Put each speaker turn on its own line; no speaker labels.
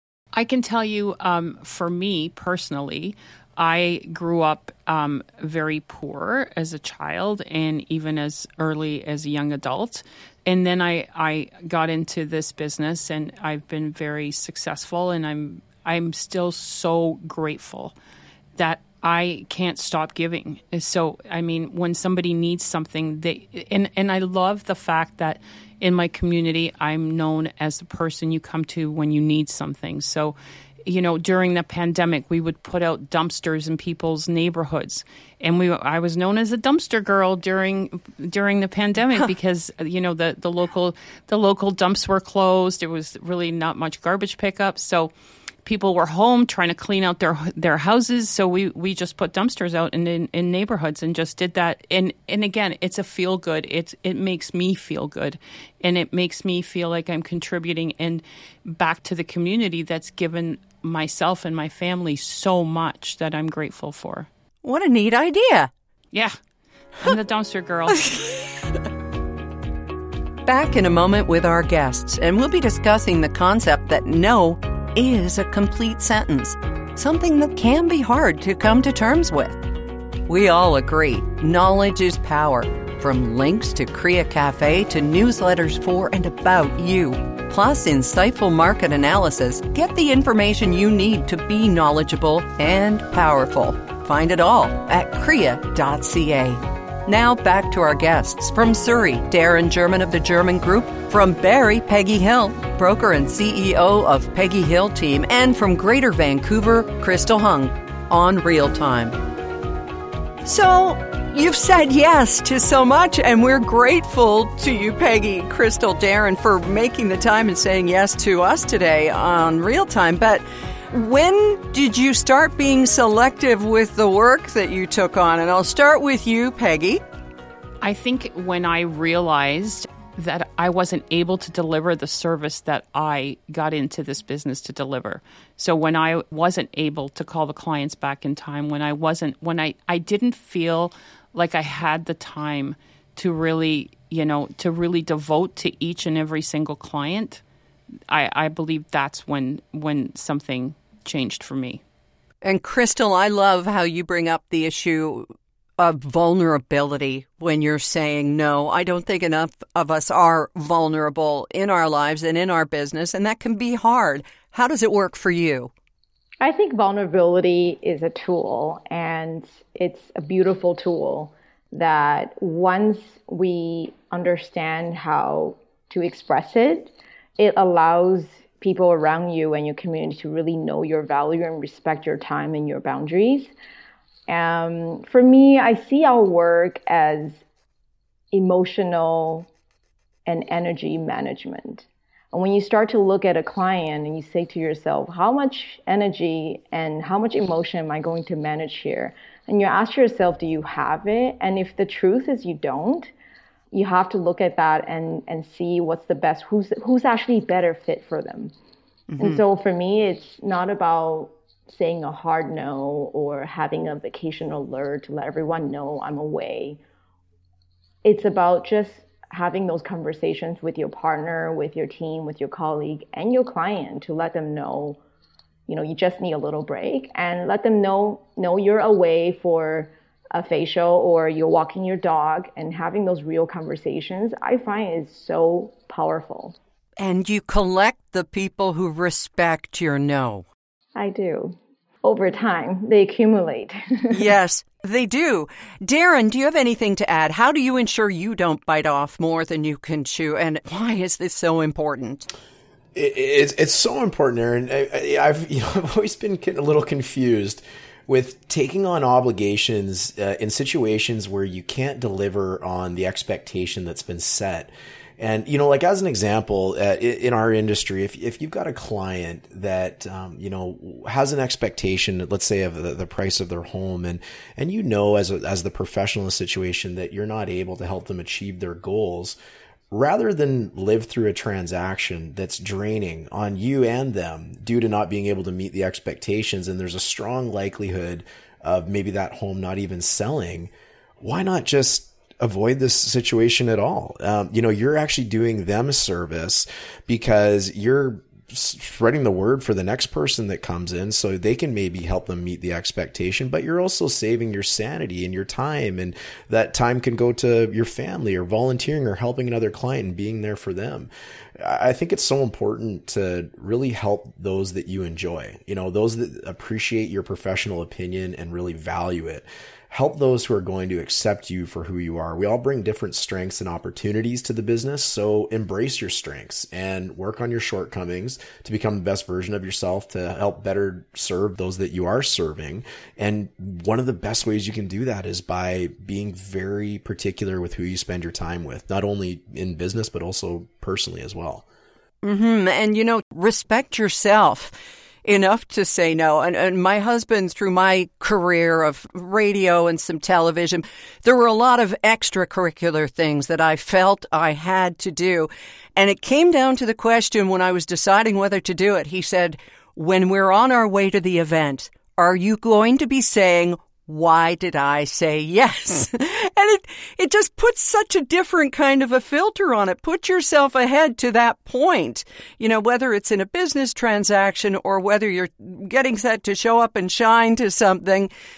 I can tell you, um, for me personally, I grew up um, very poor as a child and even as early as a young adult. And then I, I got into this business and I've been very successful and I'm I'm still so grateful that I can't stop giving. So I mean when somebody needs something they and, and I love the fact that in my community I'm known as the person you come to when you need something. So you know, during the pandemic, we would put out dumpsters in people's neighborhoods, and we I was known as a dumpster girl during during the pandemic huh. because you know the the local the local dumps were closed. There was really not much garbage pickup, so people were home trying to clean out their their houses. So we we just put dumpsters out in, in, in neighborhoods and just did that. And and again, it's a feel good. It's it makes me feel good, and it makes me feel like I'm contributing and back to the community that's given myself and my family so much that I'm grateful for.
What a neat idea.
Yeah. I'm the dumpster girl.
Back in a moment with our guests, and we'll be discussing the concept that no is a complete sentence, something that can be hard to come to terms with. We all agree knowledge is power, from links to Crea Cafe to newsletters for and about you plus insightful market analysis, get the information you need to be knowledgeable and powerful. Find it all at crea.ca. Now back to our guests. From Surrey, Darin Germyn of the Germyn Group. From Barrie, Peggy Hill, broker and CEO of Peggy Hill Team. And from Greater Vancouver, Crystal Hung on Real Time. So, You've said yes to so much, and we're grateful to you, Peggy, Crystal, Darin, for making the time and saying yes to us today on Real Time. But when did you start being selective with the work that you took on? And I'll start with you, Peggy.
I think when I realized that I wasn't able to deliver the service that I got into this business to deliver. So when I wasn't able to call the clients back in time, when I wasn't when I I didn't feel like I had the time to really, you know, to really devote to each and every single client, I, I believe that's when when something changed for me.
And Crystal, I love how you bring up the issue of vulnerability when you're saying no. I don't think enough of us are vulnerable in our lives and in our business, and that can be hard. How does it work for you?
I think vulnerability is a tool and it's a beautiful tool that once we understand how to express it, it allows people around you and your community to really know your value and respect your time and your boundaries. Um, for me, I see our work as emotional and energy management. And when you start to look at a client and you say to yourself, how much energy and how much emotion am I going to manage here? And you ask yourself, do you have it? And if the truth is you don't, you have to look at that and, and see what's the best, who's, who's actually better fit for them. Mm-hmm. And so for me, it's not about saying a hard no or having a vacation alert to let everyone know I'm away. It's about just having those conversations with your partner, with your team, with your colleague, and your client to let them know, you know, you just need a little break and let them know, know you're away for a facial or you're walking your dog and having those real conversations, I find is so powerful.
And you collect the people who respect your no.
I do over time, they accumulate.
yes, they do. Darin, do you have anything to add? How do you ensure you don't bite off more than you can chew? And why is this so important?
it's it's so important, Erin. I, have you know, I've always been a little confused with taking on obligations uh, in situations where you can't deliver on the expectation that's been set. And you know, like as an example, uh, in our industry, if if you've got a client that um, you know has an expectation, let's say of the, the, price of their home, and and you know as a, as the professional in the situation that you're not able to help them achieve their goals, rather than live through a transaction that's draining on you and them due to not being able to meet the expectations, and there's a strong likelihood of maybe that home not even selling, why not just avoid this situation at all. Um, you know, you're actually doing them a service because you're spreading the word for the next person that comes in so they can maybe help them meet the expectation but you're also saving your sanity and your time and that time can go to your family or volunteering or helping another client and being there for them i think it's so important to really help those that you enjoy you know those that appreciate your professional opinion and really value it help those who are going to accept you for who you are. We all bring different strengths and opportunities to the business. So embrace your strengths and work on your shortcomings to become the best version of yourself to help better serve those that you are serving. And one of the best ways you can do that is by being very particular with who you spend your time with, not only in business, but also personally as well.
Mm-hmm. And, you know, respect yourself enough to say no. And, and my husband, through my career of radio and some television, there were a lot of extracurricular things that I felt I had to do. And it came down to the question when I was deciding whether to do it. He said, when we're on our way to the event, are you going to be saying, why did I say yes? Hmm. and it, it just puts such a different kind of a filter on it. Put yourself ahead to that point. You know, whether it's in a business transaction or whether you're getting set to show up and shine to something,